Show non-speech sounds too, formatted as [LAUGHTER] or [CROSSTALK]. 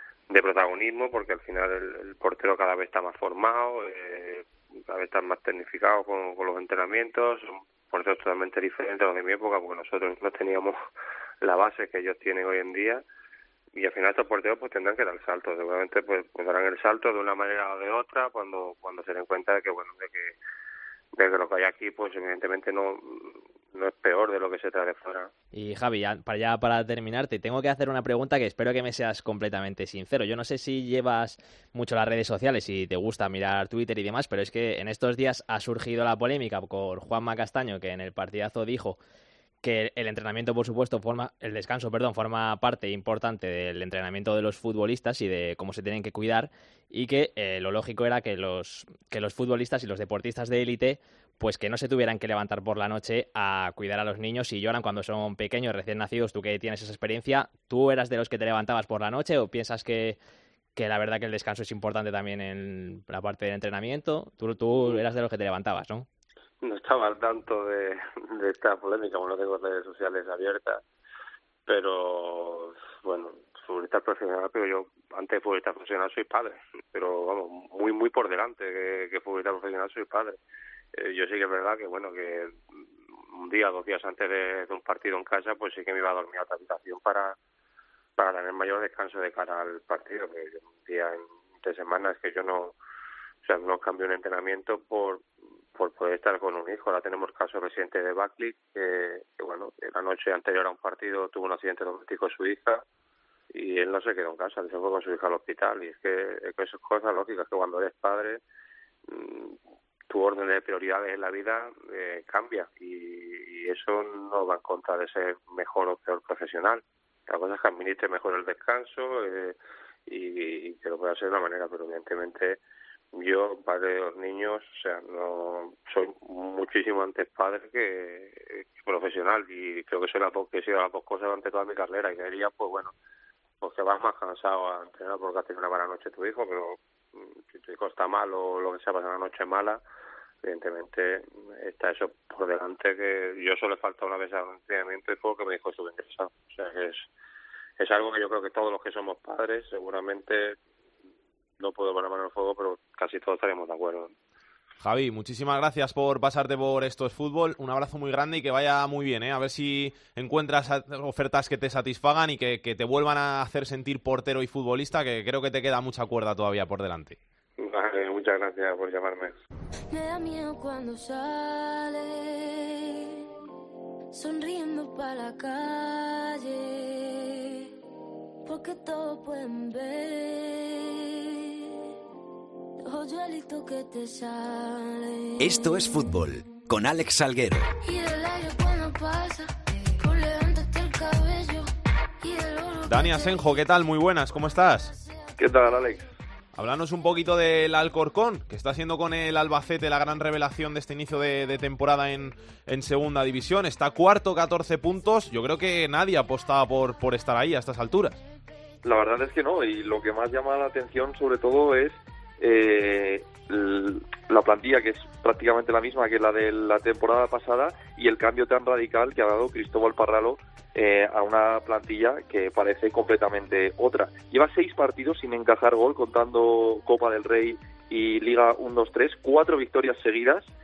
de protagonismo porque al final el, portero cada vez está más formado, eh, cada vez está más tecnificado con, con los entrenamientos, por eso es totalmente diferente a lo de mi época, porque nosotros no teníamos [LAUGHS] la base que ellos tienen hoy en día y al final estos porteros pues tendrán que dar el salto, seguramente pues, pues, darán el salto de una manera o de otra cuando cuando se den cuenta de que bueno de que de que lo que hay aquí pues evidentemente no no es peor de lo que se trae de fuera. Y Javi, para, ya para terminar, te tengo que hacer una pregunta que espero que me seas completamente sincero. Yo no sé si llevas mucho las redes sociales y te gusta mirar Twitter y demás, pero es que en estos días ha surgido la polémica por Juanma Castaño, que en el partidazo dijo que el entrenamiento, por supuesto, forma, el descanso, perdón, forma parte importante del entrenamiento de los futbolistas y de cómo se tienen que cuidar y que eh, lo lógico era que los, que los futbolistas y los deportistas de élite pues que no se tuvieran que levantar por la noche a cuidar a los niños y lloran cuando son pequeños, recién nacidos, tú que tienes esa experiencia, ¿tú eras de los que te levantabas por la noche o piensas que, que la verdad que el descanso es importante también en la parte del entrenamiento? Tú, tú eras de los que te levantabas, ¿no? No estaba al tanto de, de esta polémica, como no tengo redes sociales abiertas, pero bueno, futbolista profesional, pero yo antes de futbolista profesional soy padre, pero vamos, muy muy por delante que, que futbolista profesional soy padre. Eh, yo sí que es verdad que, bueno, que un día, dos días antes de, un partido en casa, pues sí que me iba a dormir a otra habitación para, para tener mayor descanso de cara al partido, que un día en tres semanas que yo no, o sea, no cambio un entrenamiento por, por poder estar con un hijo. Ahora tenemos caso reciente de Buckley, que, que, bueno, la noche anterior a un partido tuvo un accidente doméstico su hija y él no se quedó en casa, se fue con su hija al hospital. Y es que, es que eso es cosa lógica, que cuando eres padre mm, tu orden de prioridades en la vida eh, cambia y, eso no va en contra de ser mejor o peor profesional. La cosa es que administre mejor el descanso eh, y, que lo pueda hacer de una manera, pero evidentemente yo, padre de los niños, o sea, no soy muchísimo antes padre que, profesional y creo que soy la que he sido las dos cosas durante toda mi carrera y diría, pues bueno, pues que vas más cansado a entrenar porque has tenido una mala noche tu hijo, pero mm, si tu hijo está mal o lo que sea, pasa una noche mala, evidentemente está eso por delante que yo solo le falta una vez al entrenamiento y fue que me dijo su ingresado. O sea que es, es algo que yo creo que todos los que somos padres seguramente no puedo poner mano en el fuego, pero casi todos estaríamos de acuerdo. Javi, muchísimas gracias por pasarte por estos fútbol. Un abrazo muy grande y que vaya muy bien. ¿eh? A ver si encuentras ofertas que te satisfagan y que, que te vuelvan a hacer sentir portero y futbolista, que creo que te queda mucha cuerda todavía por delante. Vale, muchas gracias por llamarme. Me da miedo cuando sale, sonriendo para la calle, porque todos pueden ver. Esto es fútbol, con Alex Salguero. Dani Asenjo, ¿qué tal? Muy buenas, ¿cómo estás? ¿Qué tal, Alex? Háblanos un poquito del Alcorcón, que está siendo con el Albacete la gran revelación de este inicio de, temporada en, Segunda División. Está cuarto, 14 puntos. Yo creo que nadie apostaba por, por estar ahí a estas alturas. La verdad es que no, y lo que más llama la atención sobre todo es eh, la plantilla que es prácticamente la misma que la de la temporada pasada y el cambio tan radical que ha dado Cristóbal Parralo eh, a una plantilla que parece completamente otra. Lleva seis partidos sin encajar gol, contando Copa del Rey y Liga 1-2-3, cuatro victorias seguidas